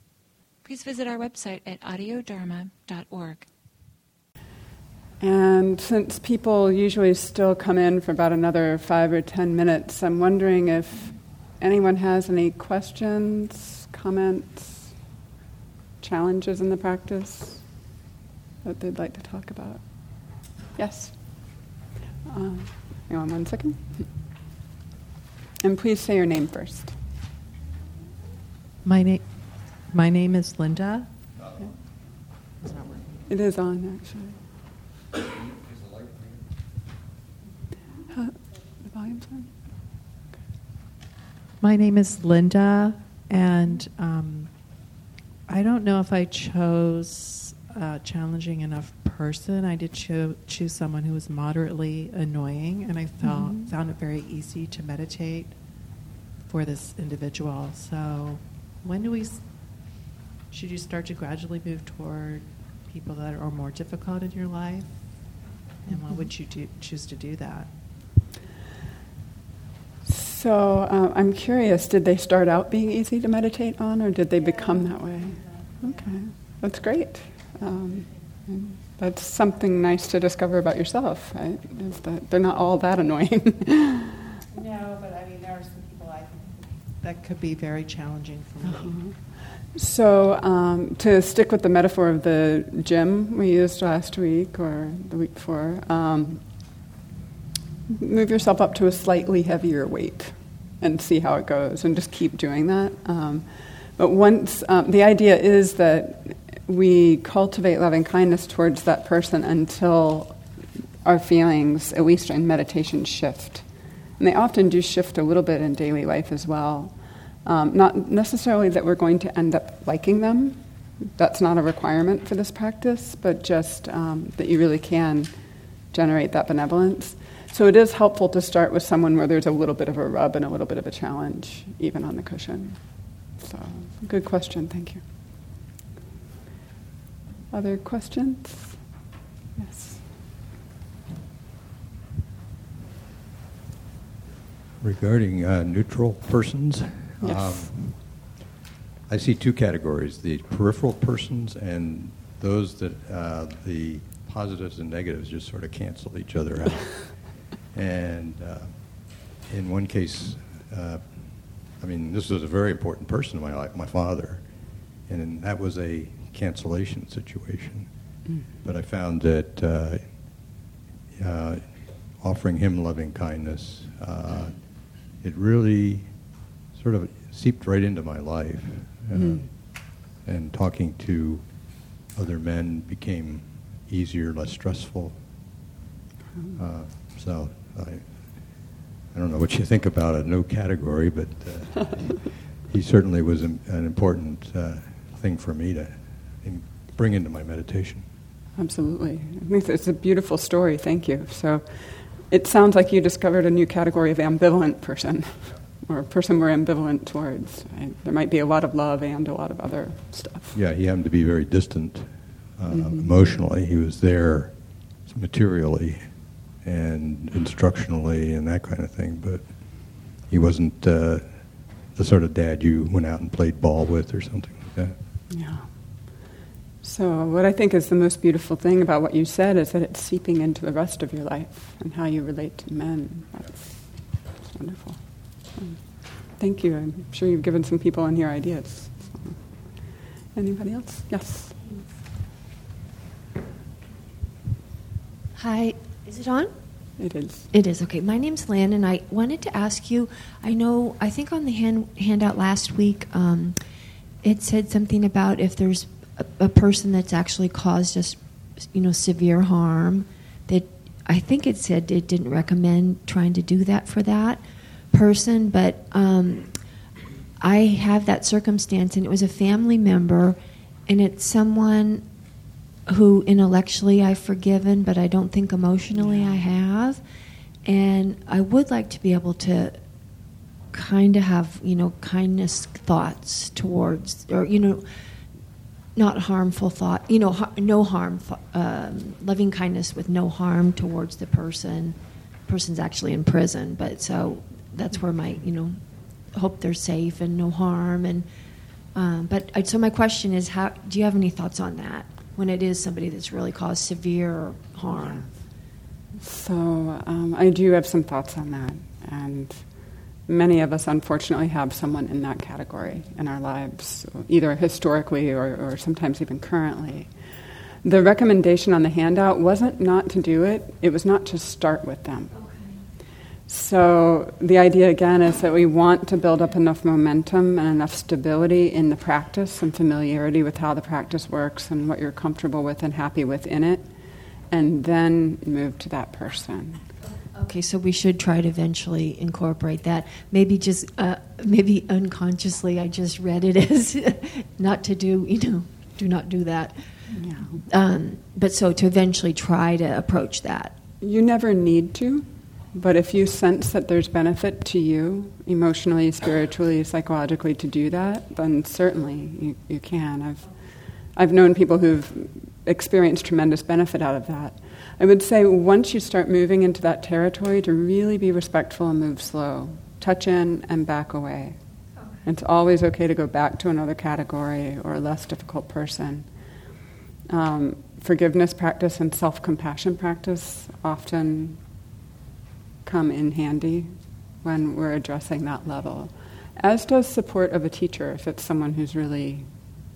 Please visit our website at audiodharma.org. And since people usually still come in for about another five or ten minutes, I'm wondering if anyone has any questions, comments, challenges in the practice that they'd like to talk about. Yes? Uh, hang on one second. And please say your name first. My name, my name is Linda. It is on, actually. The volume's on. My name is Linda, and um, I don't know if I chose a challenging enough person. I did cho- choose someone who was moderately annoying, and I felt Mhm. found it very easy to meditate for this individual. So, when do we? Should you start to gradually move toward people that are more difficult in your life? And Mhm. would you do, choose to do that? So uh, I'm curious, did they start out being easy to meditate on, or did they become that way? Okay, that's great. Um, that's something nice to discover about yourself, right? Is that they're not all that annoying. No, but I mean, there are some people I think that could be very challenging for me. Uh-huh. So, um, to stick with the metaphor of the gym we used last week or the week before, um, move yourself up to a slightly heavier weight and see how it goes, and just keep doing that. Um, but once um, the idea is that we cultivate loving kindness towards that person until our feelings, at least in meditation, shift. And they often do shift a little bit in daily life as well. Um, not necessarily that we're going to end up liking them. That's not a requirement for this practice, but just um, that you really can generate that benevolence. So it is helpful to start with someone where there's a little bit of a rub and a little bit of a challenge, even on the cushion. So, good question. Thank you. Other questions? Yes. Regarding uh, neutral persons, Yes. um, I see two categories the peripheral persons and those that uh, the positives and negatives just sort of cancel each other out. and uh, in one case, uh, I mean, this was a very important person in my life, my father, and that was a cancellation situation. Mm. But I found that uh, uh, offering him loving kindness, uh, it really sort of seeped right into my life. Uh, Mm. And talking to other men became easier, less stressful. Uh, so I, I don't know what you think about it, no category, but uh, he certainly was an, an important uh, thing for me to in, bring into my meditation. Absolutely. I think it's a beautiful story. Thank you. So it sounds like you discovered a new category of ambivalent person, or a person we're ambivalent towards. Right? There might be a lot of love and a lot of other stuff. Yeah, he happened to be very distant uh, Mhm. emotionally. He was there materially and instructionally and that kind of thing, but he wasn't uh, the sort of dad you went out and played ball with or something like that. Yeah. So, what I think is the most beautiful thing about what you said is that it's seeping into the rest of your life and how you relate to men. That's, that's wonderful. Thank you. I'm sure you've given some people in here ideas. So. Anybody else? Yes. Hi, is it on? It is. It is okay. My name's Lan, and I wanted to ask you. I know. I think on the hand, handout last week, um, it said something about if there's a, a person that's actually caused us, you know, severe harm. That I think it said it didn't recommend trying to do that for that person, but um, I have that circumstance, and it was a family member, and it's someone who intellectually I've forgiven, but I don't think emotionally I have. And I would like to be able to kind of have, you know, kindness thoughts towards, or, you know, not harmful thought, you know, har- no harm, um, loving kindness with no harm towards the person. Person's actually in prison, but so that's where my you know hope they're safe and no harm and um, but I, so my question is how do you have any thoughts on that when it is somebody that's really caused severe harm So um, I do have some thoughts on that, and many of us unfortunately have someone in that category in our lives, either historically or, or sometimes even currently. The recommendation on the handout wasn't not to do it; it was not to start with them. So the idea again is that we want to build up enough momentum and enough stability in the practice and familiarity with how the practice works and what you're comfortable with and happy with in it, and then move to that person. Okay, so we should try to eventually incorporate that. Maybe just, uh, maybe unconsciously, I just read it as not to do, you know, do not do that. Yeah. Um, but so to eventually try to approach that. You never need to, but if you sense that there's benefit to you, emotionally, spiritually, psychologically, to do that, then certainly you, you can. I've, I've known people who've experienced tremendous benefit out of that. I would say once you start moving into that territory, to really be respectful and move slow. Touch in and back away. It's always okay to go back to another category or a less difficult person. Um, forgiveness practice and self compassion practice often come in handy when we're addressing that level, as does support of a teacher if it's someone who's really